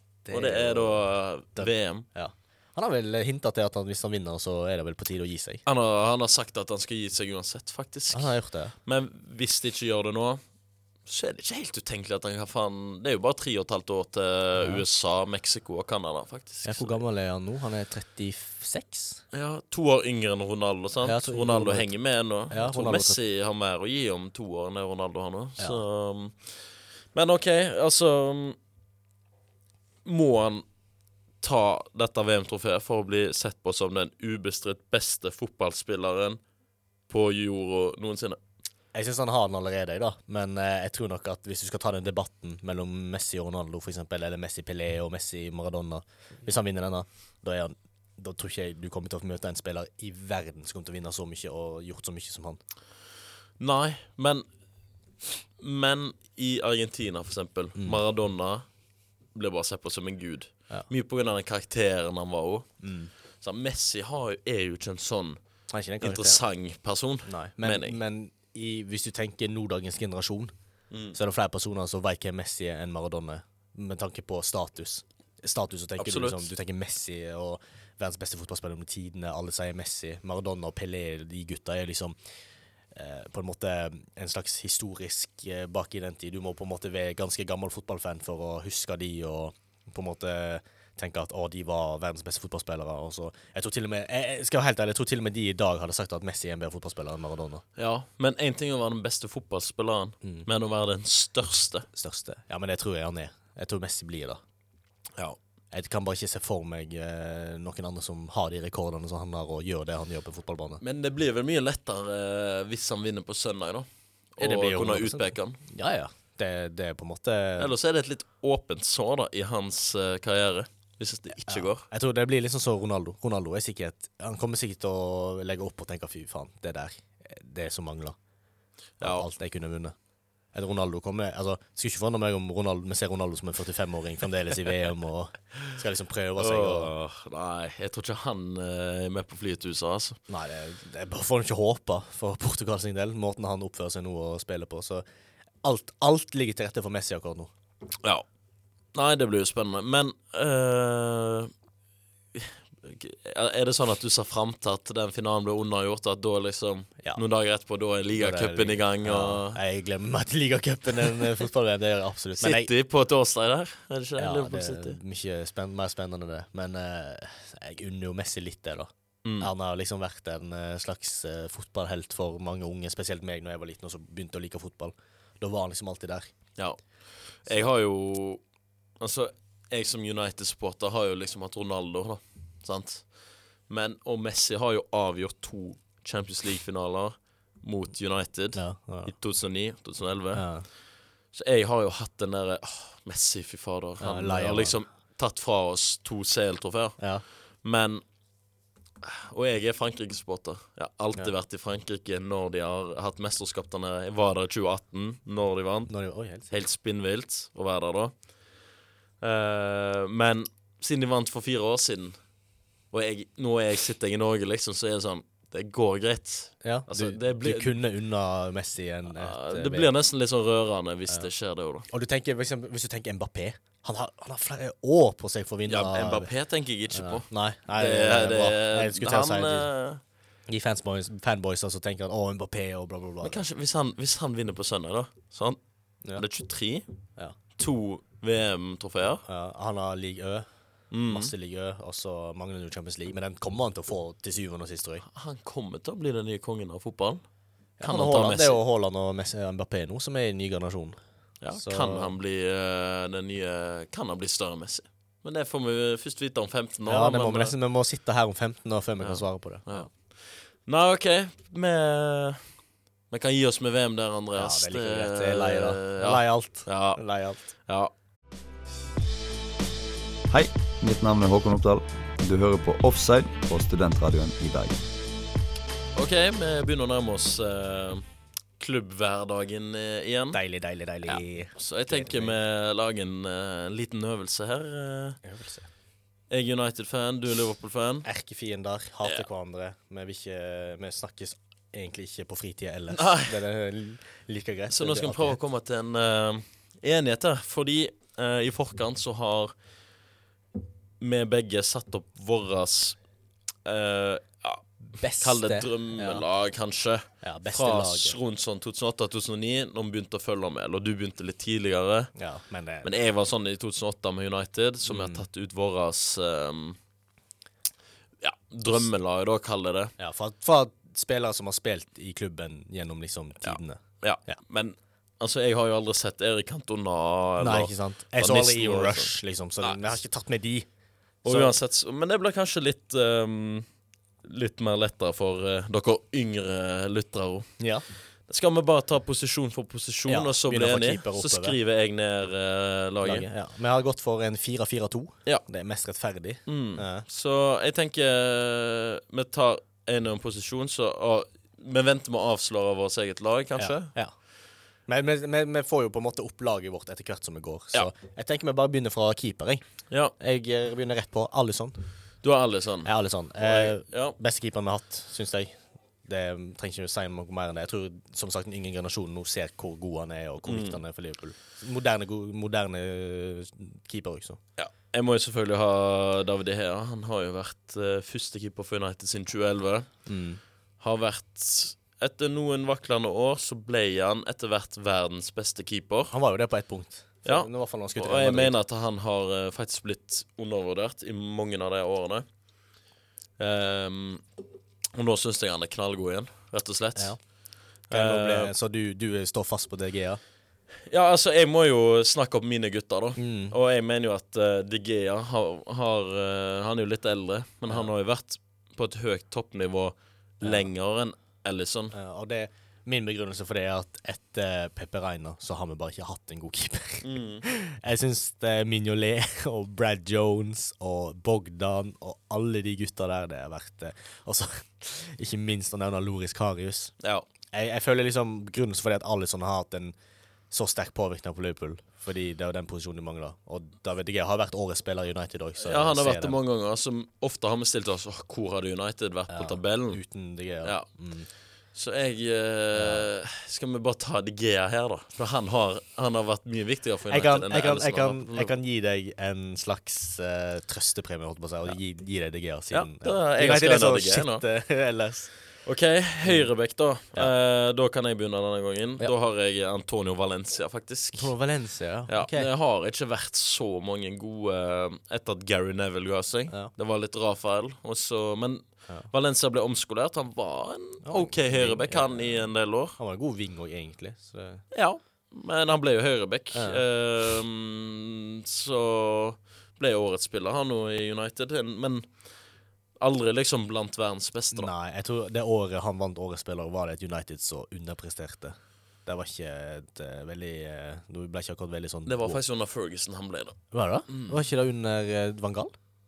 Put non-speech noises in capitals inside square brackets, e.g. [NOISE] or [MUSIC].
og det er da det- VM. Ja. Han har vel hinta til at han, hvis han vinner, så er det vel på tide å gi seg. Han har, han har sagt at han skal gi seg uansett, faktisk. Han har gjort det. Men hvis de ikke gjør det nå, så er det ikke helt utenkelig at han kan faen Det er jo bare tre og et halvt år til USA, Mexico og Canada, faktisk. Ja, hvor gammel er han nå? Han er 36? Ja, To år yngre enn Ronaldo, sant? Ja, to- Ronaldo henger med ennå. Ja, jeg tror Ronaldo- Messi har mer å gi om to år enn det Ronaldo har nå. Så um, Men OK, altså um, Må han ta dette VM-trofeet for å bli sett på som den ubestridt beste fotballspilleren på jorda noensinne? Jeg syns han har den allerede, da. Men eh, jeg tror nok at hvis du skal ta den debatten mellom Messi og Ronaldo, for eksempel, eller Messi Pelé og Messi Maradona Hvis han vinner denne, da, han, da tror ikke jeg du kommer til å møte en spiller i verden som kommer til å vinne så mye og gjort så mye som han. Nei, men Men i Argentina, for eksempel, Maradona blir bare sett på som en gud. Ja. Mye på grunn av den karakteren han var òg. Så Messi har, er jo ikke en sånn ikke interessant person. Nei, men, men i, hvis du tenker nådagens generasjon, Mm. så er det flere personer som vet hvem Messi er enn Maradona, med tanke på status. status, så tenker du liksom Du tenker Messi og verdens beste fotballspiller under tidene. Alle sier Messi. Maradona og Pelé, de gutta, er liksom eh, på en måte en slags historisk eh, bak i den tid. Du må på en måte være ganske gammel fotballfan for å huske de og på en måte tenke at å, de var verdens beste fotballspillere. Og så, jeg tror til og med jeg, skal være helt ærlig, jeg tror til og med de i dag hadde sagt at Messi er en bedre fotballspiller enn Maradona. Ja, men én ting er å være den beste fotballspilleren, Mm. men å være den største. Største. Ja, men det tror jeg han er. Jeg tror Messi blir det. Ja. Jeg kan bare ikke se for meg eh, noen andre som har de rekordene som han har, og gjør det han gjør på fotballbane. Men det blir vel mye lettere eh, hvis han vinner på søndag, da. Det Og blir kunne utpeke han. Ja, ja. Det, det er på en måte Ellers er det et litt åpent sår da i hans uh, karriere, hvis det ikke går. Jeg tror det blir liksom så Ronaldo. Ronaldo er sikkert Han kommer sikkert til å legge opp og tenke fy faen, det der, det som mangler. Ja. Alt jeg kunne vunnet. At Ronaldo kommer Altså, Skulle ikke forandre meg om Ronaldo, vi ser Ronaldo som en 45-åring fremdeles i VM og skal liksom prøve seg. Og, Åh, nei, jeg tror ikke han eh, er med på flyet til USA, altså. nei, det, det får han ikke håpe for Portugal sin del, måten han oppfører seg nå og spiller på. Så alt, alt ligger til rette for Messi akkurat nå. Ja. Nei, det blir jo spennende. Men eh, Er det sånn at du ser fram til at den finalen blir undergjort, At da liksom Ja. Noen dager etterpå, da er ligacupen i gang, og Ja, jeg glemmer meg til ligacupen enn eh, fotball-VM. Det gjør jeg absolutt. Men jeg, på torsdag der, er det ikke? ja, Liverpool det er mye spenn, mer spennende, det. Men uh, jeg unner jo Messi litt det, da. Mm. Han har liksom vært en slags uh, fotballhelt for mange unge, spesielt meg når jeg var liten og så begynte å like fotball. Da var han liksom alltid der. Ja. Jeg har jo Altså, jeg som United-supporter har jo liksom hatt Ronaldo, da. Sant? Men Og Messi har jo avgjort to Champions League-finaler mot United Ja, ja. i 2009 2011. ja. Så jeg har jo hatt den derre åh, Messi, fy fader. Han lei har liksom tatt fra oss to CL-trofeer. ja. Men Og jeg er Frankrike-supporter. Jeg har alltid vært i Frankrike når de har hatt mesterskap der nede. Jeg var der i 2018, når de vant. Når de, oi, helt Helt spinnvilt å være der da. Eh, men siden de vant for fire år siden, og jeg, nå er jeg, sitter jeg i Norge, liksom, så er det sånn Det går greit. ja, altså, du, det blir- du kunne unna Messi en, et Ja, eh, det blir nesten litt sånn rørende hvis det skjer, det òg, da. Og du tenker, eksempel, hvis du tenker Mbappé Han har, han har flere år på seg for å vinne Ja, Mbappé tenker jeg ikke Ja. på. Nei, nei, Det, det, det, han, si eh, De fanboys, fanboysa som tenker han, å, Mbappé og bla, bla, bla. Men kanskje hvis han, hvis han vinner på søndag, da Så han Ja. er 23? Ja. To VM-trofeer. Ja, han har league Ø, Mm. masse league Ø, og så mangler han jo Champions League. Men den kommer han til å få til syvende og sist, tror jeg. Han kommer til å bli den nye kongen av fotballen. Kan Han han Haaland, Messi? det er jo Haaland og Messi, Mbappé nå som er i ny generasjon. Ja, Så- Kan han bli eh, den nye Kan han bli større Messi? Men det får vi først vite om 15 år. Ja, da, det må men, vi nesten Vi må sitte her om 15 år før vi Ja. kan svare på det. Ja. Nei, OK. Vi, vi kan gi oss med VM der, Andreas. Ja, det er like greit. Jeg er lei, da. Jeg er Ja. Lei alt. Ja, Lei alt. ja. Hei, mitt navn er Håkon Oppdal. Du hører på Offside på Studentradioen i Bergen. OK, vi begynner å nærme oss eh, klubbhverdagen eh, igjen. Deilig, deilig, deilig. Så jeg tenker vi lager en eh, liten øvelse her. eh. Øvelse. Jeg er United-fan, du er Liverpool-fan. Erkefiender, hater Ja. hverandre. Vi, vil ikke, vi snakkes egentlig ikke på fritida ellers. Nei. Det er like greit. Så nå skal vi prøve å komme til en uh, enighet her. Fordi uh, i forkant så har vi begge satt opp vårt uh, ja, beste, Kall det drømmelag, kanskje. Ja, Fra laget. rundt sånn 2008-2009, når vi begynte å følge med. Eller du begynte litt tidligere. Ja, men det, Men jeg var sånn i 2008 med United, så Mm. jeg har tatt ut vårt um, ja, drømmelag, da, kall det det. ja, fra, fra spillere som har spilt i klubben gjennom liksom tidene. Ja. Ja. Men altså, jeg har jo aldri sett Erik Cantona eller Nei, ikke sant? Jeg så aldri i Rush, liksom, så Nei. vi har ikke tatt med de. Og uansett, Men det blir kanskje litt um, Litt mer lettere for uh, dere yngre lyttere. Ja. Skal vi bare ta posisjon for posisjon, Ja, og så bli enige? Så skriver jeg ned uh, laget. Laget, ja. Vi har gått for en 4-4-2. Ja. Det er mest rettferdig. Mm. Uh. Så jeg tenker eh, vi tar en og en posisjon, så og, Vi venter med å avsløre vårt eget lag, kanskje? Ja. ja. Men vi, får jo på en måte opp laget vårt etter hvert som vi går. Så Ja. jeg tenker vi bare begynner fra keeper. Jeg, Ja. jeg eh, begynner rett på Alison. Du har alle sånn? Ja, Alison. Eh, Ja. beste keeperen vi har hatt, syns jeg. Det trenger ikke å si noe mer enn det. Jeg tror som sagt den yngre generasjonen nå ser hvor god han er, og hvor Mm. viktig han er for Liverpool. Moderne, moderne eh, keeper også. ja. Jeg må jo selvfølgelig ha David De Han har jo vært uh, førstekeeper for United siden 2011. Mm. Har vært Etter noen vaklende år så ble han etter hvert verdens beste keeper. Han var jo det på ett punkt. Ja. Og jeg Madrid. mener at han har uh, faktisk blitt undervurdert i mange av de årene. Um, og nå syns jeg han er knallgod igjen, rett og slett. Ja. Bli, så du, du står fast på DGA? ja? Ja, altså, jeg må jo snakke opp mine gutter, da. Mm. Og jeg mener jo at uh, DGA har, har Han er jo litt eldre, men han har jo vært på et høyt toppnivå lenger enn Ellison. Uh, og det, min begrunnelse for det er at etter Pepe Reina så har vi bare ikke hatt en god keeper. Mm. [LAUGHS] Jeg syns Mignolet [LAUGHS] og Brad Jones og Bogdan og alle de gutta der det har vært Altså, ikke minst å nevne Loris Karius. Ja. Jeg, jeg føler liksom begrunnelsen for det at Alison har hatt en så sterk påvirkning på Liverpool, fordi det er jo den posisjonen de mangler. Og David De har vært årets spiller i United òg, ja, han har vært det mange ganger. Som ofte har vi stilt oss oh, Hvor hadde United vært på tabellen? uten De Gea. Ja. Mm. Så jeg eh, Skal vi bare ta De Gea her, da? For han har, han har vært mye viktigere for Jeg United kan, enn jeg, kan, jeg, kan, jeg kan gi deg en slags uh, trøstepremie, holdt på å si, og gi, gi deg De Gea siden da er jeg United er så shit eh, [LAUGHS] ellers. OK, høyrebekk, da. Eh, da kan jeg begynne denne gangen. Ja. Da har jeg Antonio Valencia, faktisk. Antonio Valencia, ja. Okay. Det har ikke vært så mange gode eh, etter at Gary Neville ga seg. Ja. Det var litt Rafael. også, men Valencia ble omskolert. Han var en Ja, OK høyrebekk, han, i en del år. Han var en god ving òg, egentlig. Så Ja, men han ble jo høyrebekk. Ja. Ehm, så ble årets spiller, han nå i United. Men aldri liksom blant verdens beste, da. nei, jeg tror det året han vant Årets spiller, var det et United som underpresterte. Det var ikke et uh, veldig uh, Det ble ikke akkurat veldig sånn Det var faktisk under Ferguson han ble det. Var det mm. Var ikke det under uh, Van Gaal?